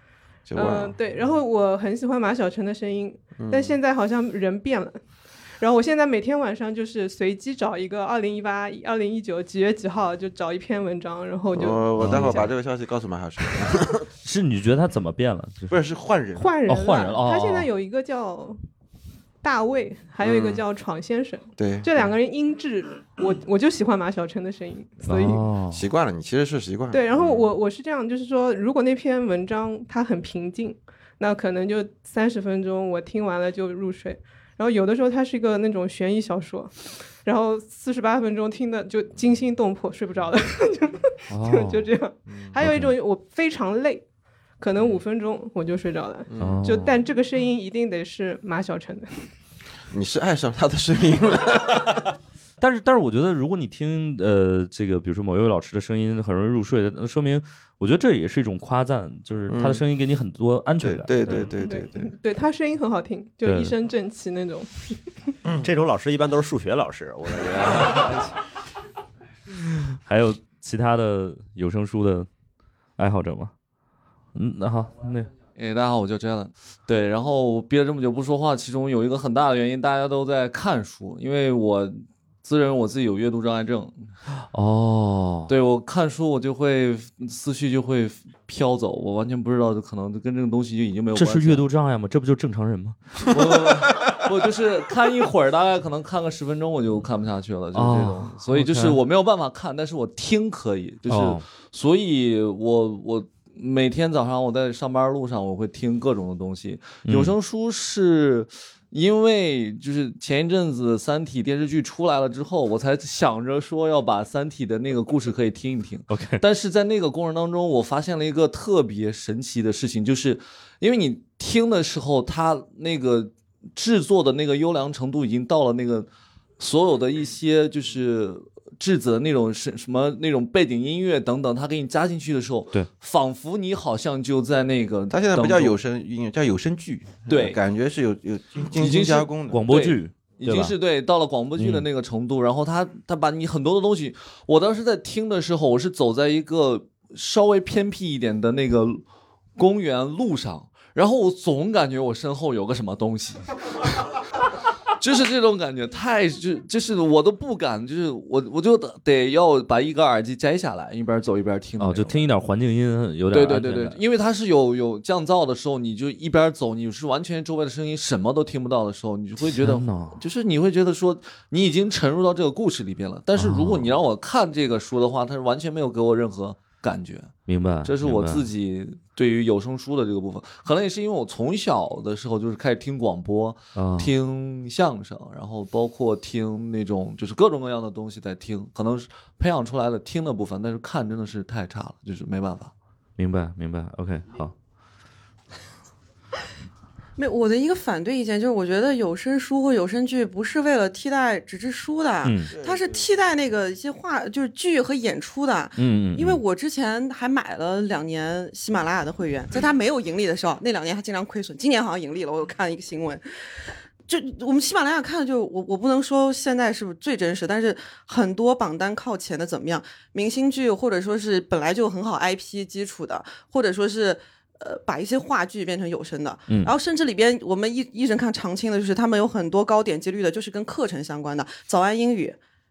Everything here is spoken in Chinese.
就嗯嗯、忘了。对。然后我很喜欢马晓晨的声音，但现在好像人变了。然后我现在每天晚上就是随机找一个二零一八、二零一九几月几号就找一篇文章，然后就嗯我我待会儿把这个个消息告诉马小石， 是你觉得他怎么变了？就是不是是换人，换人了、哦换人了哦他现在有一个叫大卫，还有一嗯个叫闯先生。对这两个人音质，我我就喜欢马晓晨的声音，哦所以、哦习惯了，你其实是习惯了。对，然后我我是这样，就是说，如果那篇文章它很平静，那可能就三十分钟，我听完了就入睡。然后有的时候它是一个那种悬疑小说，然后四十八分钟听的就惊心动魄，睡不着的，哦哦就就这样。嗯还有一种我非常累，可能五分钟我就睡着了，嗯就哦但这个声音一定得是马晓晨的。你是爱上他的声音了， 但是，但是我觉得，如果你听呃，这个比如说某一位老师的声音很容易入睡的，那说明我觉得这也是一种夸赞，就是他嗯的声音给你很多安全感。对对对对对，对他声音很好听，就对一身正气那种。 嗯这种老师一般都是数学老师，我感觉。 还有其他的有声书的爱好者吗？嗯，那好，那哎，大家好，我叫 Jalen。对，然后我憋了这么久不说话，其中有一个很大的原因，大家都在看书，因为我自认为我自己有阅读障碍症。哦，对我看书，我就会思绪就会飘走，我完全不知道，可能跟这个东西就已经没有这关系了。啊是阅读障碍吗？这不就正常人吗？我就是看一会儿，大概可能看个十分钟，我就看不下去了，就是这种。哦所以就是 OK 我没有办法看，但是我听可以，就是、哦所以我我每天早上我在上班路上，我会听各种的东西。嗯有声书是因为就是前一阵子《三体》电视剧出来了之后，我才想着说要把《三体》的那个故事可以听一听。 OK，但是在那个过程当中，我发现了一个特别神奇的事情，就是因为你听的时候，它那个制作的那个优良程度已经到了那个所有的一些就是质子的那种什什么那种背景音乐等等，它给你加进去的时候，对，仿佛你好像就在那个他现在不当叫中有声音乐，叫有声剧，对感觉是有有精嗯已经精是加工的广播剧已对经吧嗯是对到了广播剧的那个程度。然后他他把你很多的东西，我当时在听的时候，我是走在一个稍微偏僻一点的那个公园路上，然后我总感觉我身后有个什么东西。 就是这种感觉，太就就是我都不敢，就是我我就得得要把一个耳机摘下来，一边走一边听的哦，就听一点环境音，有点对对安全对对感，因为它是有有降噪的时候，你就一边走，你是完全周围的声音什么都听不到的时候，你就会觉得天哪，就是你会觉得说你已经沉入到这个故事里边了。但是如果你哦让我看这个书的话，它是完全没有给我任何感觉。明白。这是我明白自己对于有声书的这个部分，可能也是因为我从小的时候就是开始听广播、啊听相声，然后包括听那种就是各种各样的东西在听，可能是培养出来的听的部分，但是看真的是太差了，就是没办法。明白明白。OK，好，没有，我的一个反对意见就是，我觉得有声书或有声剧不是为了替代纸质书的，嗯它是替代那个一些话，就是剧和演出的。嗯嗯嗯因为我之前还买了两年喜马拉雅的会员，在它没有盈利的时候，那两年还经常亏损，今年好像盈利了，我有看一个新闻。就我们喜马拉雅看的，就我我不能说现在是不是最真实，但是很多榜单靠前的怎么样，明星剧或者说是本来就很好 IP 基础的，或者说是呃把一些话剧变成有声的，嗯然后甚至里边我们一一直看常青的，就是他们有很多高点击率的，就是跟课程相关的，早安英语。